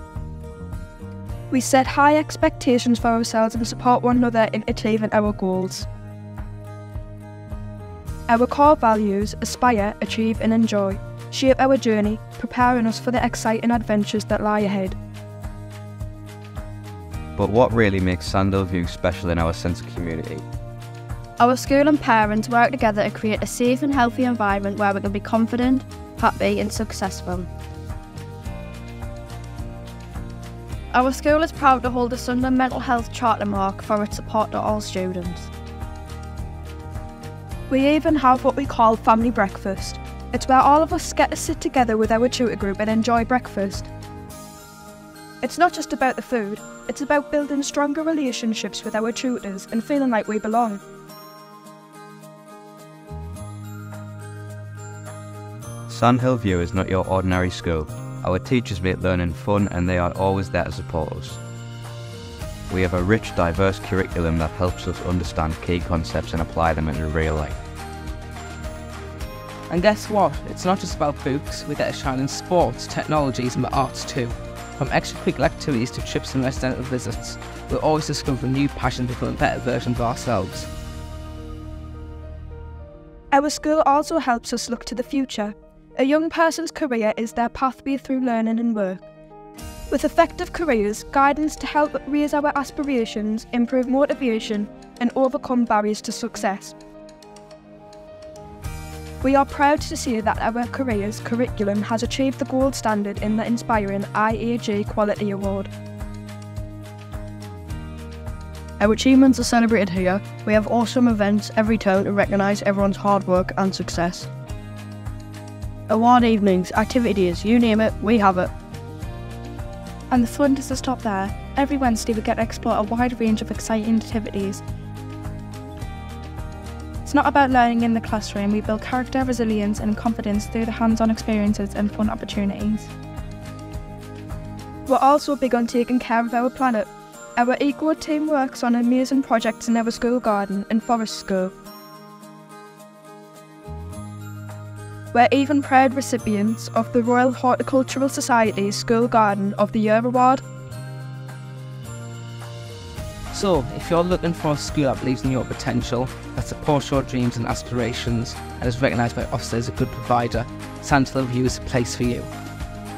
We set high expectations for ourselves and support one another in achieving our goals. Our core values aspire, achieve, and enjoy shape our journey, preparing us for the exciting adventures that lie ahead. But what really makes Sandhill View special in our sense of community? Our school and parents work together to create a safe and healthy environment where we can be confident, happy, and successful. Our school is proud to hold the Sunderland Mental Health Charter Mark for its support to all students. We even have what we call family breakfast. It's where all of us get to sit together with our tutor group and enjoy breakfast. It's not just about the food, it's about building stronger relationships with our tutors and feeling like we belong. Sandhill View is not your ordinary school. Our teachers make learning fun and they are always there to support us. We have a rich, diverse curriculum that helps us understand key concepts and apply them into real life. And guess what? It's not just about books, we get a shine in sports, technologies and the arts too. From extracurricular activities to trips and residential visits, we're always discovering new passions to become a better version of ourselves. Our school also helps us look to the future a young person's career is their pathway through learning and work. With effective careers, guidance to help raise our aspirations, improve motivation, and overcome barriers to success. We are proud to see that our careers curriculum has achieved the gold standard in the inspiring IAG Quality Award. Our achievements are celebrated here. We have awesome events every term to recognise everyone's hard work and success award evenings, activities, you name it, we have it. And the fun doesn't stop there. Every Wednesday we get to explore a wide range of exciting activities. It's not about learning in the classroom, we build character, resilience and confidence through the hands-on experiences and fun opportunities. We're also big on taking care of our planet. Our Eco team works on amazing projects in our school garden and forest school. We're even proud recipients of the Royal Horticultural Society's School Garden of the Year Award. So, if you're looking for a school that believes in your potential, that supports your dreams and aspirations, and is recognised by Ofsted as a good provider, Sandhill View is the place for you.